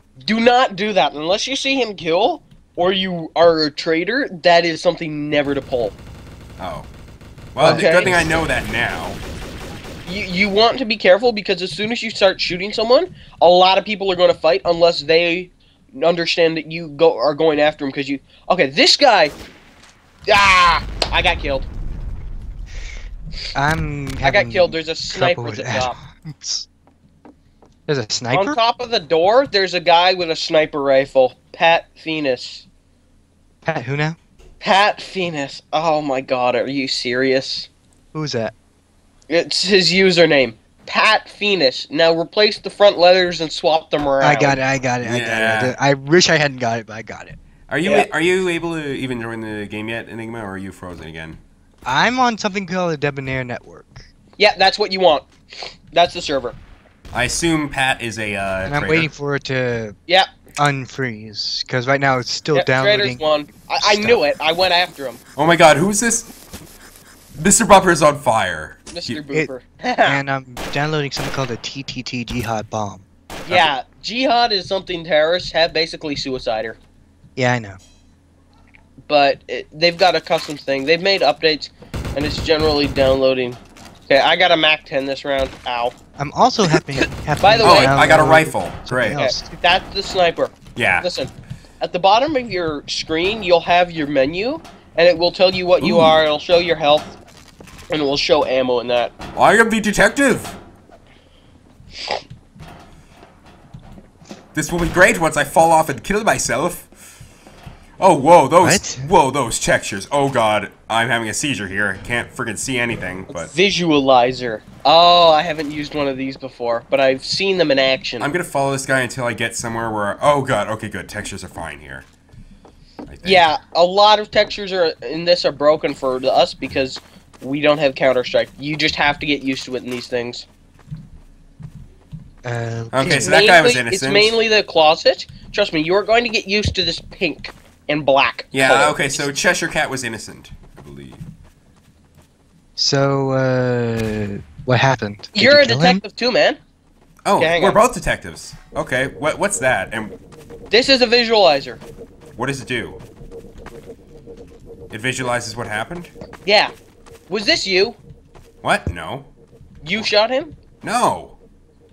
Do not do that unless you see him kill or you are a traitor. That is something never to pull. Oh. Well, Okay. good thing I know that now. You you want to be careful because as soon as you start shooting someone, a lot of people are going to fight unless they understand that you go are going after him because you. Okay, this guy. Ah! I got killed. I'm. I got killed. There's a sniper at the top. There's a sniper. On top of the door, there's a guy with a sniper rifle. Pat Phoenix. Pat, who now? Pat Phoenix. Oh my god, are you serious? Who's that? It's his username. Pat Phoenix. Now replace the front letters and swap them around. I got it. I got it. I Yeah. got it. I wish I hadn't got it, but I got it. Are you Yeah. are you able to even join the game yet, Enigma, or are you frozen again? I'm on something called a Debonair network, Yeah, that's what you want. That's the server. I assume Pat is a uh, and I'm traitor. waiting for it to Yep. unfreeze because right now it's still Yep, Traitors downloading. won. I, I knew it. I went after him. Oh my God, who's this? Mr. Bumper is on fire. Mr. You- Booper. and I'm downloading something called a TTT Jihad bomb. yeah, Jihad is something terrorists have basically suicider. Yeah, I know. But it, they've got a custom thing. They've made updates, and it's generally downloading. Okay, I got a Mac 10 this round. Ow. I'm also happy. happy By the Oh, way- I got a rifle. Great. Okay, that's the sniper. Yeah. Listen, at the bottom of your screen, you'll have your menu, and it will tell you what you are. It'll show your health, and we'll show ammo in that. I am the detective. This will be great once I fall off and kill myself. Oh, whoa, those, What? whoa, those textures. Oh god, I'm having a seizure here. Can't friggin' see anything, but Visualizer. Oh, I haven't used one of these before, but I've seen them in action. I'm gonna follow this guy until I get somewhere where. Oh god, okay, good. Textures are fine here. Yeah, a lot of textures are in this are broken for us because we don't have Counter Strike. You just have to get used to it in these things. Uh, Okay, It's so that guy was mainly- innocent. It's mainly the closet. Trust me, you're going to get used to this pink and black. Yeah, color. okay, so Cheshire Cat was innocent, I believe. So, uh, what happened? Did You're you a kill him? detective too, man. Oh, Okay, we're on. both detectives. Okay, what what's that? And This is a visualizer. what does it do? It visualizes what happened? Yeah. Was this you? What? No. You shot him? No.